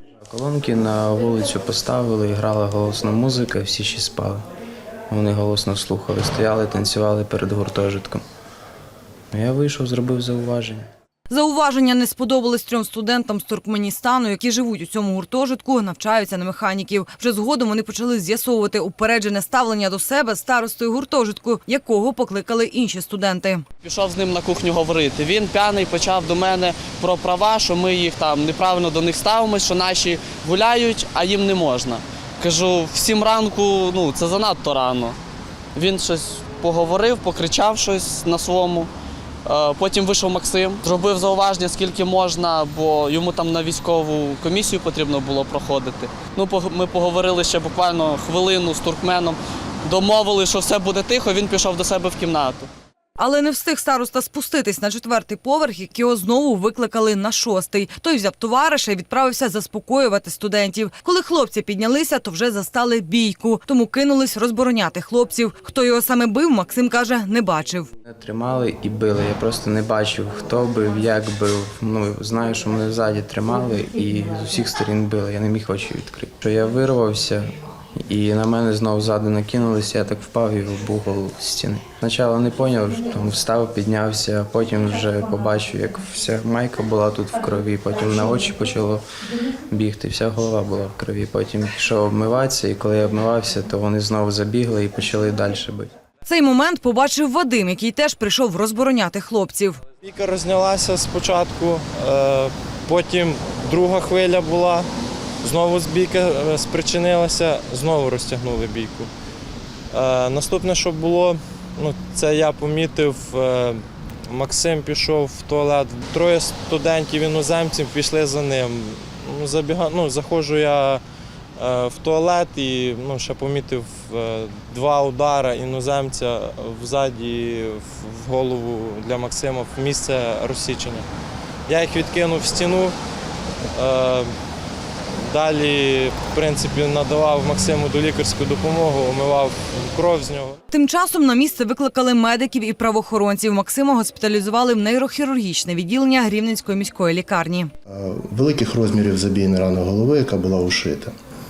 Колонки на вулицю поставили, грала голосна музика, всі ще спали. Вони голосно слухали, стояли, танцювали перед гуртожитком. Я вийшов, зробив зауваження. Зауваження не сподобались трьом студентам з Туркменістану, які живуть у цьому гуртожитку, навчаються на механіків. Вже згодом вони почали з'ясовувати упереджене ставлення до себе старостою гуртожитку, якого покликали інші студенти. Пішов з ним на кухню говорити. Він п'яний почав до мене про права, що ми їх там неправильно до них ставимося, що наші гуляють, а їм не можна. Кажу, в сім ранку ну це занадто рано. Він щось поговорив, покричав щось на своєму. Е, Потім вийшов Максим, зробив зауваження, скільки можна, бо йому там на військову комісію потрібно було проходити. Ну, ми поговорили ще буквально хвилину з туркменом, домовили, що все буде тихо. Він пішов до себе в кімнату. Але не встиг староста спуститись на четвертий поверх, як його знову викликали на шостий. Той взяв товариша і відправився заспокоювати студентів. Коли хлопці піднялися, то вже застали бійку, тому кинулись розбороняти хлопців. Хто його саме бив, Максим каже, не бачив. Тримали і били. Я просто не бачив, хто бив, як бив. Ну, знаю, що мене ззаді тримали і з усіх сторін били. Я не міг очі відкрити. Що я вирвався, і на мене знову ззаду накинулися, я так впав і вбув голову стіни. Спочатку не зрозумів, там встав, піднявся, а потім вже побачив, як вся майка була тут в крові, потім на очі почало бігти, вся голова була в крові. Потім пішов обмиватися, і коли я обмивався, то вони знову забігли і почали далі бити. Цей момент побачив Вадим, який теж прийшов розбороняти хлопців. Бійка рознялася спочатку, е, потім друга хвиля була, знову збійка е, спричинилася, знову розтягнули бійку. Е, Наступне, що було, ну, це я помітив, е, Максим пішов в туалет. Троє студентів іноземців пішли за ним. Ну, забіга... ну, заходжу я в туалет і ну, ще помітив два удари іноземця взаді в голову для Максима в місце розсічення. Я їх відкинув в стіну. Далі, в принципі, надавав Максиму долікарську допомогу, омивав кров з нього. Тим часом на місце викликали медиків і правоохоронців. Максима госпіталізували в нейрохірургічне відділення Рівненської міської лікарні. Е, великих розмірів забійна рана голови, яка була ушита.